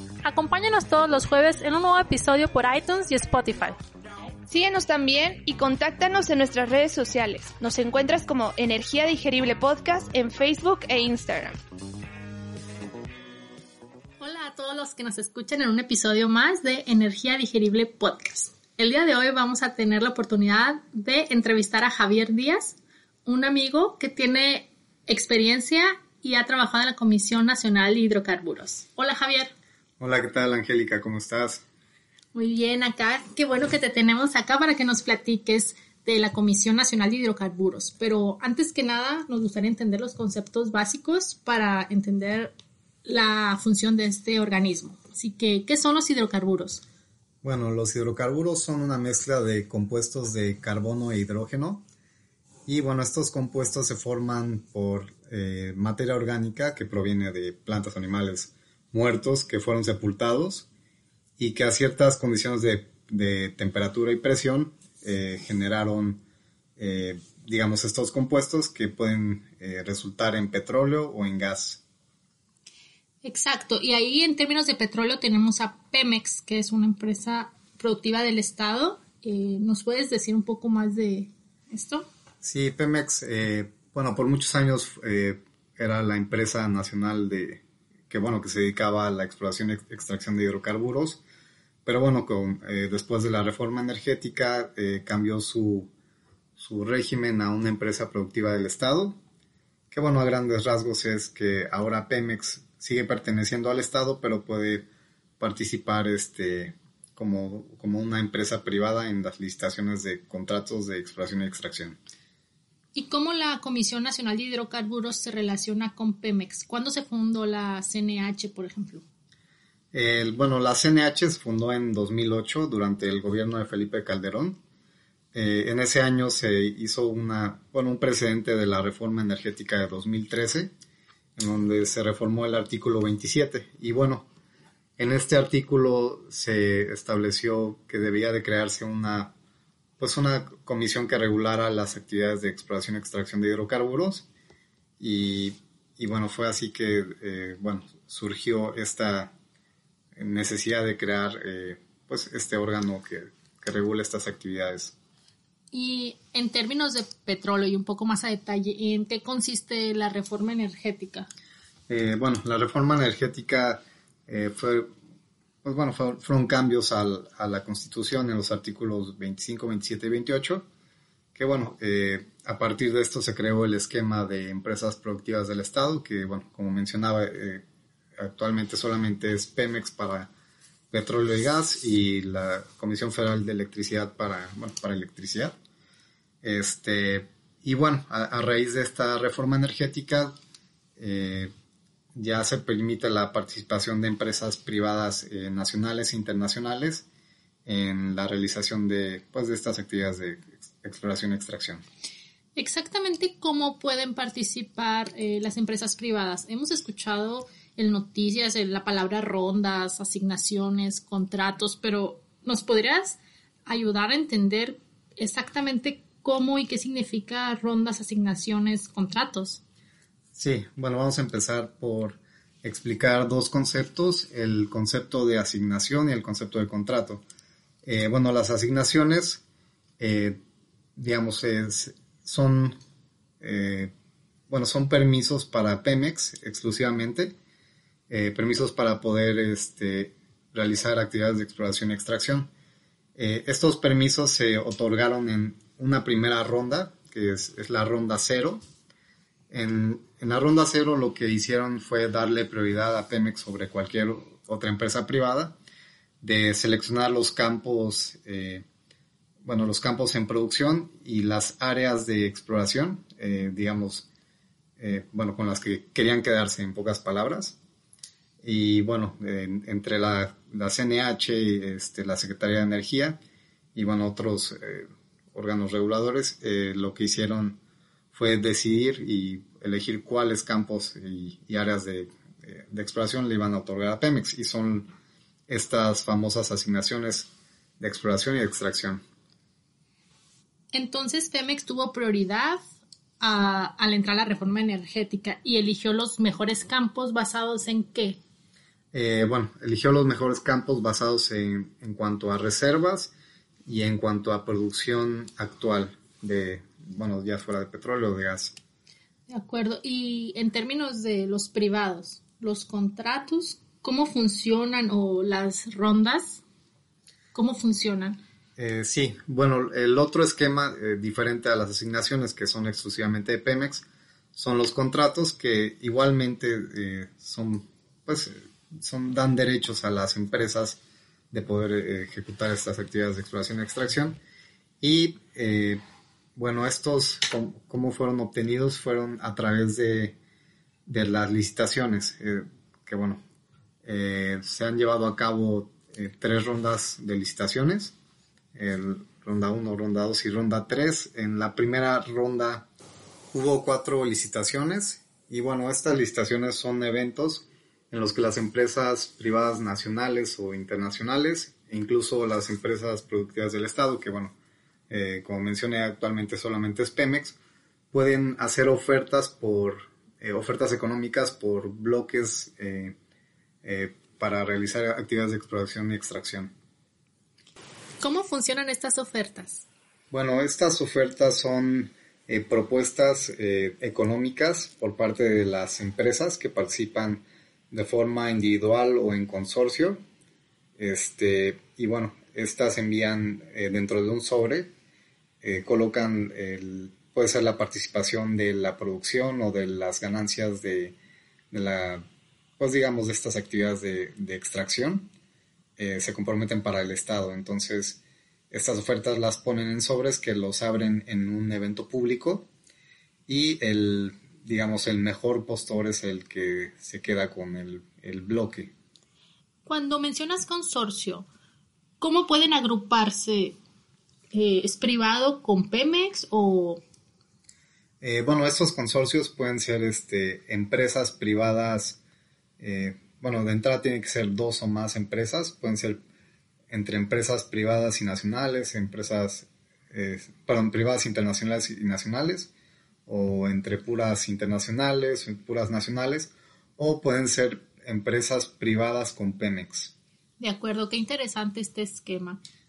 Acompáñanos todos los jueves en un nuevo episodio por iTunes y Spotify. Síguenos también y contáctanos en nuestras redes sociales. Nos encuentras como Energía Digerible Podcast en Facebook e Instagram. Hola a todos los que nos escuchan en un episodio más de Energía Digerible Podcast. El día de hoy vamos a tener la oportunidad de entrevistar a Javier Díaz, un amigo que tiene experiencia y ha trabajado en la Comisión Nacional de Hidrocarburos. Hola Javier. Hola, ¿qué tal Angélica? ¿Cómo estás? Muy bien, acá. Qué bueno que te tenemos acá para que nos platiques de la Comisión Nacional de Hidrocarburos. Pero antes que nada, nos gustaría entender los conceptos básicos para entender la función de este organismo. Así que, ¿qué son los hidrocarburos? Bueno, los hidrocarburos son una mezcla de compuestos de carbono e hidrógeno. Y bueno, estos compuestos se forman por eh, materia orgánica que proviene de plantas animales muertos que fueron sepultados y que a ciertas condiciones de, temperatura y presión eh, generaron, eh, digamos, estos compuestos que pueden resultar en petróleo o en gas. Exacto, y ahí en términos de petróleo tenemos a Pemex, que es una empresa productiva del Estado. ¿Nos puedes decir un poco más de esto? Sí, Pemex, bueno, por muchos años era la empresa nacional de, que bueno, que se dedicaba a la exploración y extracción de hidrocarburos pero bueno, eh, después de la reforma energética eh, cambió su, su régimen a una empresa productiva del Estado, que bueno, a grandes rasgos es que ahora Pemex sigue perteneciendo al Estado, pero puede participar este, como, como una empresa privada en las licitaciones de contratos de exploración y extracción. ¿Y cómo la Comisión Nacional de Hidrocarburos se relaciona con Pemex? ¿Cuándo se fundó la CNH, por ejemplo? bueno, la CNH se fundó en 2008 durante el gobierno de Felipe Calderón. Eh, en ese año se hizo una, bueno, un precedente de la reforma energética de 2013, en donde se reformó el artículo 27. Y bueno, en este artículo se estableció que debía de crearse una, pues una comisión que regulara las actividades de exploración y extracción de hidrocarburos. Y, bueno, fue así que, eh, bueno, surgió esta necesidad de crear eh, pues este órgano que, que regule estas actividades. Y en términos de petróleo y un poco más a detalle, ¿en qué consiste la reforma energética? Eh, bueno, la reforma energética eh, fue, pues bueno, fueron cambios a la Constitución en los artículos 25, 27 y 28, que bueno, a partir de esto se creó el esquema de empresas productivas del Estado, que bueno, como mencionaba, actualmente solamente es Pemex para petróleo y gas y la Comisión Federal de Electricidad para, para electricidad. Este, y bueno, a, raíz de esta reforma energética eh, ya se permite la participación de empresas privadas eh, nacionales e internacionales en la realización de, pues, de estas actividades de exploración y extracción. Exactamente cómo pueden participar eh, las empresas privadas. Hemos escuchado en noticias, en la palabra rondas, asignaciones, contratos, pero ¿nos podrías ayudar a entender exactamente cómo y qué significa rondas, asignaciones, contratos? Sí, bueno, vamos a empezar por explicar dos conceptos, el concepto de asignación y el concepto de contrato. Eh, bueno, las asignaciones, eh, digamos, son, eh, bueno, son permisos para Pemex exclusivamente eh, permisos para poder este, realizar actividades de exploración y extracción. Eh, estos permisos se otorgaron en una primera ronda, que es, la ronda cero. En, la ronda cero lo que hicieron fue darle prioridad a Pemex sobre cualquier otra empresa privada, de seleccionar los campos, eh, bueno, los campos en producción y las áreas de exploración, digamos, bueno, con las que querían quedarse en pocas palabras. Y bueno, entre la, la CNH, este, la Secretaría de Energía y bueno, otros órganos reguladores, lo que hicieron fue decidir y elegir cuáles campos y, áreas de, de, exploración le iban a otorgar a Pemex. Y son estas famosas asignaciones de exploración y extracción. Entonces Pemex tuvo prioridad al entrar a la reforma energética y eligió los mejores campos basados en qué? Eh, bueno, eligió los mejores campos basados en, en, cuanto a reservas y en cuanto a producción actual de, bueno, ya fuera de petróleo o de gas. De acuerdo. Y en términos de los privados, los contratos, ¿cómo funcionan o las rondas? ¿Cómo funcionan? Eh, sí, bueno, el otro esquema eh, diferente a las asignaciones que son exclusivamente de Pemex son los contratos que igualmente eh, son, pues, son, dan derechos a las empresas de poder ejecutar estas actividades de exploración y extracción. Y bueno, estos, ¿cómo fueron obtenidos? Fueron a través de, de las licitaciones, que bueno, se han llevado a cabo tres rondas de licitaciones el ronda 1, ronda 2 y ronda 3. En la primera ronda hubo cuatro licitaciones y bueno, estas licitaciones son eventos en los que las empresas privadas nacionales o internacionales, e incluso las empresas productivas del Estado, que bueno, eh, como mencioné actualmente solamente es Pemex, pueden hacer ofertas por eh, ofertas económicas por bloques eh, para realizar actividades de exploración y extracción. ¿Cómo funcionan estas ofertas? Bueno, estas ofertas son propuestas económicas por parte de las empresas que participan de forma individual o en consorcio. Este, y bueno, estas envían eh, dentro de un sobre, colocan el, puede ser la participación de la producción o de las ganancias de, la, pues digamos, de estas actividades de, de extracción eh, se comprometen para el Estado. Entonces, estas ofertas las ponen en sobres que los abren en un evento público y el, digamos, el mejor postor es el que se queda con el, bloque. Cuando mencionas consorcio, ¿cómo pueden agruparse? Eh, ¿Es privado con Pemex o...? Eh, bueno, estos consorcios pueden ser este, empresas privadas bueno, de entrada tiene que ser dos o más empresas, pueden ser entre empresas privadas y nacionales, empresas, eh, perdón, privadas internacionales y nacionales, o entre puras internacionales, puras nacionales, o pueden ser empresas privadas con Pemex. De acuerdo, qué interesante este esquema.